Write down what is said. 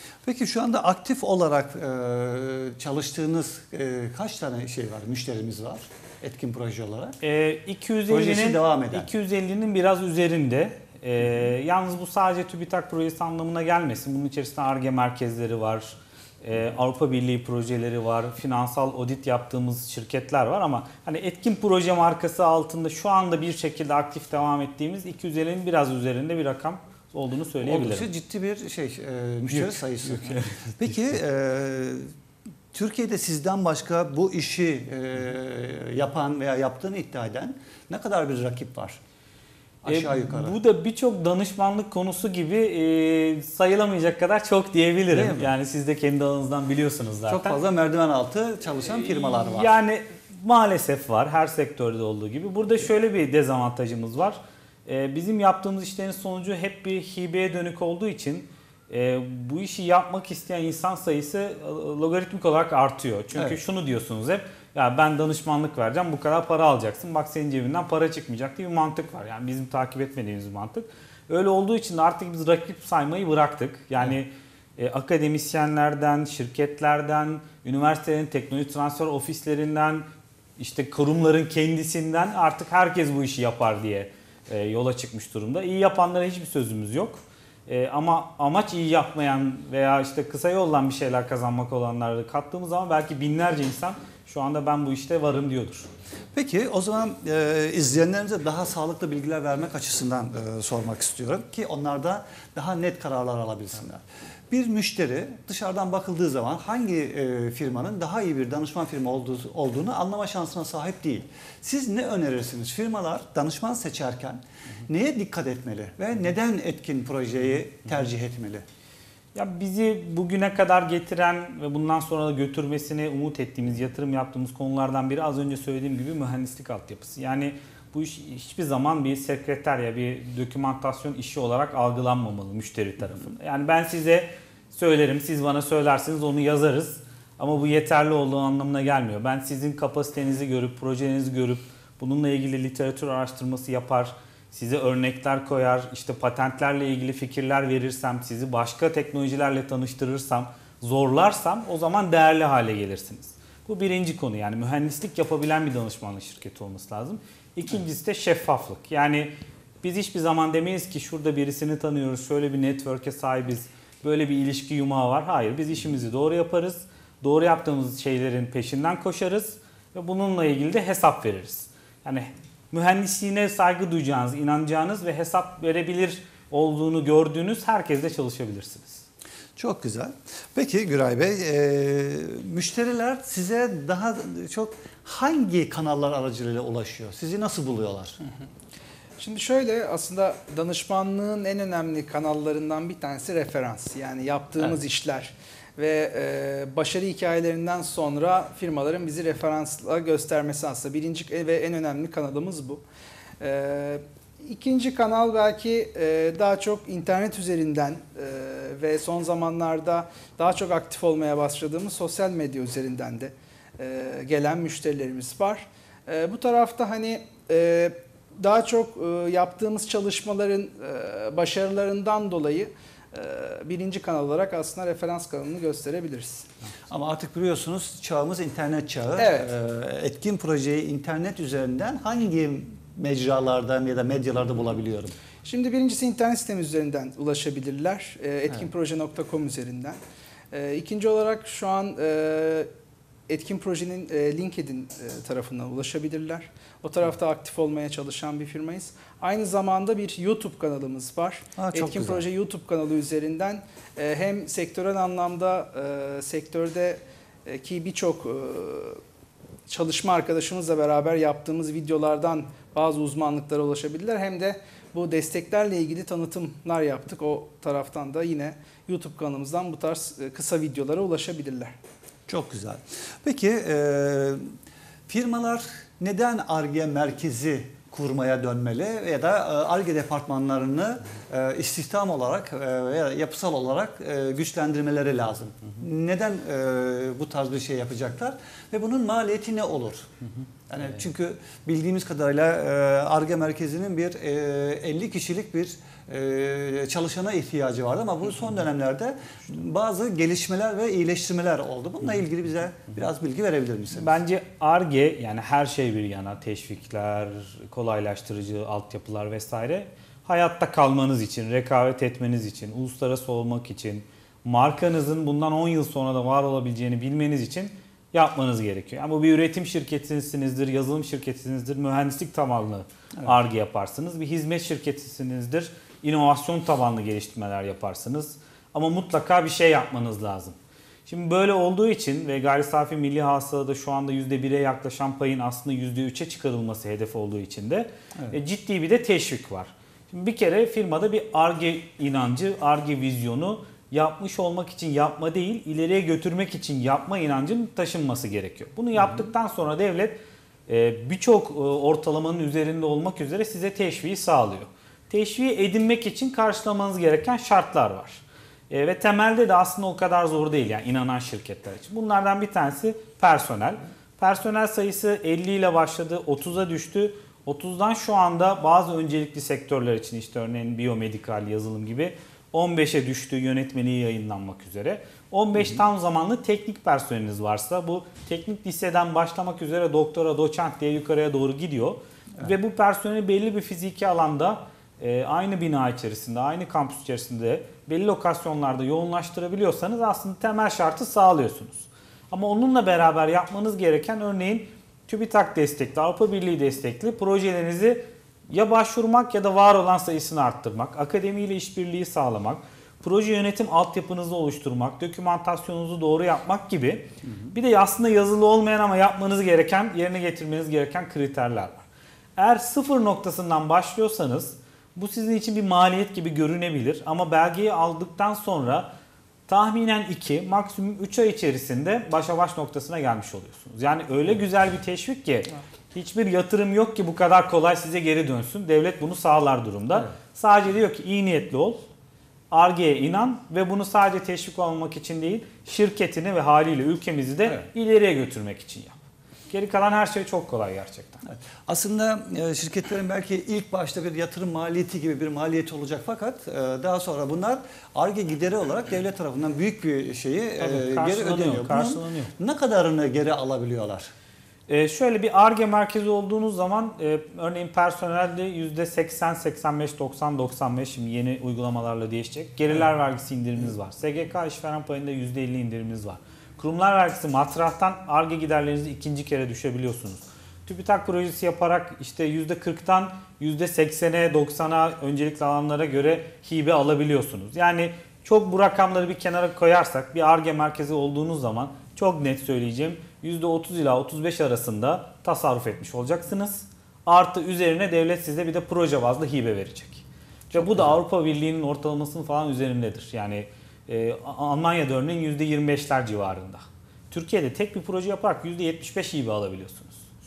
Peki şu anda aktif olarak e, çalıştığınız e, kaç tane şey var, müşterimiz var etkin proje olarak? E, Projesi 250'nin devam eden. 250'nin biraz üzerinde. E, yalnız bu sadece TÜBİTAK projesi anlamına gelmesin. Bunun içerisinde ARGE merkezleri var. E, Avrupa Birliği projeleri var. Finansal audit yaptığımız şirketler var ama hani etkin proje markası altında şu anda bir şekilde aktif devam ettiğimiz 250'nin biraz üzerinde bir rakam olduğunu söyleyebilirim. Oldukça ciddi bir şey e, müşteri Yük. sayısı. Peki e, Türkiye'de sizden başka bu işi e, yapan veya yaptığını iddia eden ne kadar bir rakip var? Aşağı E, yukarı. Bu da birçok danışmanlık konusu gibi e, sayılamayacak kadar çok diyebilirim. Yani siz de kendi alanınızdan biliyorsunuz zaten. Çok fazla merdiven altı çalışan firmalar var. Yani maalesef var her sektörde olduğu gibi. Burada şöyle bir dezavantajımız var. Ee, bizim yaptığımız işlerin sonucu hep bir hibeye dönük olduğu için e, bu işi yapmak isteyen insan sayısı e, logaritmik olarak artıyor. Çünkü Evet. şunu diyorsunuz hep ya ben danışmanlık vereceğim bu kadar para alacaksın bak senin cebinden para çıkmayacak diye bir mantık var. Yani bizim takip etmediğimiz mantık. Öyle olduğu için de artık biz rakip saymayı bıraktık. Yani e, akademisyenlerden, şirketlerden, üniversitelerin teknoloji transfer ofislerinden, işte kurumların kendisinden artık herkes bu işi yapar diye e, yola çıkmış durumda. İyi yapanlara hiçbir sözümüz yok. E, ama amaç iyi yapmayan veya işte kısa yoldan bir şeyler kazanmak olanları kattığımız zaman belki binlerce insan şu anda ben bu işte varım diyordur. Peki o zaman e, izleyenlerimize daha sağlıklı bilgiler vermek açısından e, sormak istiyorum ki onlar da daha net kararlar alabilsinler. Bir müşteri dışarıdan bakıldığı zaman hangi e, firmanın daha iyi bir danışman firma olduğu, olduğunu anlama şansına sahip değil. Siz ne önerirsiniz? Firmalar danışman seçerken neye dikkat etmeli ve neden etkin projeyi tercih etmeli? Ya bizi bugüne kadar getiren ve bundan sonra da götürmesini umut ettiğimiz, yatırım yaptığımız konulardan biri az önce söylediğim gibi mühendislik altyapısı. Yani bu iş hiçbir zaman bir sekreterya, bir dokümantasyon işi olarak algılanmamalı müşteri tarafında. Yani ben size söylerim, siz bana söylersiniz onu yazarız. Ama bu yeterli olduğu anlamına gelmiyor. Ben sizin kapasitenizi görüp, projenizi görüp bununla ilgili literatür araştırması yapar, size örnekler koyar, işte patentlerle ilgili fikirler verirsem, sizi başka teknolojilerle tanıştırırsam, zorlarsam o zaman değerli hale gelirsiniz. Bu birinci konu yani mühendislik yapabilen bir danışmanlık şirketi olması lazım. İkincisi de şeffaflık. Yani biz hiçbir zaman demeyiz ki şurada birisini tanıyoruz, şöyle bir network'e sahibiz, böyle bir ilişki yumağı var. Hayır biz işimizi doğru yaparız. Doğru yaptığımız şeylerin peşinden koşarız ve bununla ilgili de hesap veririz. Yani mühendisliğine saygı duyacağınız, inanacağınız ve hesap verebilir olduğunu gördüğünüz herkesle çalışabilirsiniz. Çok güzel. Peki Güray Bey, e, müşteriler size daha çok hangi kanallar aracılığıyla ulaşıyor? Sizi nasıl buluyorlar? Şimdi şöyle aslında danışmanlığın en önemli kanallarından bir tanesi referans. Yani yaptığımız Evet. işler ve e, başarı hikayelerinden sonra firmaların bizi referansla göstermesi aslında birinci ve en önemli kanalımız bu. E, ikinci kanal belki e, daha çok internet üzerinden e, ve son zamanlarda daha çok aktif olmaya başladığımız sosyal medya üzerinden de e, gelen müşterilerimiz var. E, bu tarafta hani e, daha çok e, yaptığımız çalışmaların e, başarılarından dolayı birinci kanal olarak aslında referans kanalını gösterebiliriz. Ama artık biliyorsunuz çağımız internet çağı. Evet. Etkin projeyi internet üzerinden hangi mecralardan ya da medyalarda bulabiliyorum? Şimdi birincisi internet sitemiz üzerinden ulaşabilirler. Etkinproje.com üzerinden. İkinci olarak şu an Etkin Proje'nin e, LinkedIn e, tarafından ulaşabilirler. O tarafta aktif olmaya çalışan bir firmayız. Aynı zamanda bir YouTube kanalımız var. Ha, Etkin güzel. Proje YouTube kanalı üzerinden e, hem sektörel anlamda e, sektörde e, ki birçok e, çalışma arkadaşımızla beraber yaptığımız videolardan bazı uzmanlıklara ulaşabilirler. Hem de bu desteklerle ilgili tanıtımlar yaptık. O taraftan da yine YouTube kanalımızdan bu tarz e, kısa videolara ulaşabilirler. Çok güzel. Peki e, firmalar neden ARGE merkezi kurmaya dönmeli ya da e, ARGE departmanlarını e, istihdam olarak veya yapısal olarak e, güçlendirmeleri lazım? Neden e, bu tarz bir şey yapacaklar ve bunun maliyeti ne olur? Yani çünkü bildiğimiz kadarıyla e, ARGE merkezinin bir e, 50 kişilik bir e, çalışana ihtiyacı vardı ama bu son dönemlerde bazı gelişmeler ve iyileştirmeler oldu. Bununla ilgili bize biraz bilgi verebilir misiniz? Bence ARGE yani her şey bir yana teşvikler, kolaylaştırıcı altyapılar vesaire hayatta kalmanız için, rekabet etmeniz için, uluslararası olmak için, markanızın bundan 10 yıl sonra da var olabileceğini bilmeniz için yapmanız gerekiyor. Yani bu bir üretim şirketisinizdir, yazılım şirketinizdir, mühendislik tabanlı Evet. ARGE yaparsınız. Bir hizmet şirketisinizdir, inovasyon tabanlı geliştirmeler yaparsınız. Ama mutlaka bir şey yapmanız lazım. Şimdi böyle olduğu için ve gayri safi milli hasılada şu anda %1'e yaklaşan payın aslında %3'e çıkarılması hedef olduğu için de Evet. e, ciddi bir de teşvik var. Şimdi bir kere firmada bir ARGE inancı, ARGE vizyonu yapmış olmak için yapma değil, ileriye götürmek için yapma inancının taşınması gerekiyor. Bunu yaptıktan sonra devlet e, birçok e, ortalamanın üzerinde olmak üzere size teşviği sağlıyor. Teşviği edinmek için karşılamanız gereken şartlar var. E, ve temelde de aslında o kadar zor değil yani inanan şirketler için. Bunlardan bir tanesi personel. Personel sayısı 50 ile başladı, 30'a düştü. 30'dan şu anda bazı öncelikli sektörler için işte örneğin biyomedikal, yazılım gibi 15'e düştü yönetmeliği yayınlanmak üzere. 15 tam zamanlı teknik personeliniz varsa bu teknik liseden başlamak üzere doktora, doçent diye yukarıya doğru gidiyor. Ve bu personeli belli bir fiziki alanda e, aynı bina içerisinde, aynı kampüs içerisinde belli lokasyonlarda yoğunlaştırabiliyorsanız aslında temel şartı sağlıyorsunuz. Ama onunla beraber yapmanız gereken örneğin TÜBİTAK destekli, Avrupa Birliği destekli projelerinizi ya başvurmak ya da var olan sayısını arttırmak, akademiyle işbirliği sağlamak, proje yönetim altyapınızı oluşturmak, dokümantasyonunuzu doğru yapmak gibi bir de aslında yazılı olmayan ama yapmanız gereken, yerine getirmeniz gereken kriterler var. Eğer sıfır noktasından başlıyorsanız bu sizin için bir maliyet gibi görünebilir ama belgeyi aldıktan sonra tahminen 2 maksimum 3 ay içerisinde başa baş noktasına gelmiş oluyorsunuz. Yani öyle güzel bir teşvik ki hiçbir yatırım yok ki bu kadar kolay size geri dönsün. Devlet bunu sağlar durumda. Evet. Sadece diyor ki iyi niyetli ol. Arge'ye inan ve bunu sadece teşvik olmak için değil, şirketini ve haliyle ülkemizi de Evet. ileriye götürmek için yap. Geri kalan her şey çok kolay gerçekten. Evet. Aslında e, şirketlerin belki ilk başta bir yatırım maliyeti gibi bir maliyeti olacak fakat e, daha sonra bunlar ARGE gideri olarak devlet tarafından büyük bir şeyi e, Tabii, geri ödeniyor. Bunun ne kadarını geri alabiliyorlar? Ee, şöyle bir ARGE merkezi olduğunuz zaman e, örneğin personelde %80, 85, 90, 95 şimdi yeni uygulamalarla değişecek. Geriler vergisi indiriminiz var. SGK işveren payında %50 indiriminiz var. Kurumlar vergisi matrahtan ARGE giderlerinizi ikinci kere düşebiliyorsunuz. TÜBİTAK projesi yaparak işte %40'tan %80'e 90'a öncelikli alanlara göre hibe alabiliyorsunuz. Yani çok bu rakamları bir kenara koyarsak bir ARGE merkezi olduğunuz zaman çok net söyleyeceğim %30 ila 35 arasında tasarruf etmiş olacaksınız. Artı üzerine devlet size bir de proje bazlı hibe verecek. Ve bu da Avrupa Birliği'nin ortalamasının falan üzerindedir. Yani e, Almanya'da örneğin %25'ler civarında. Türkiye'de tek bir proje yaparak %75 hibe alabiliyorsunuz.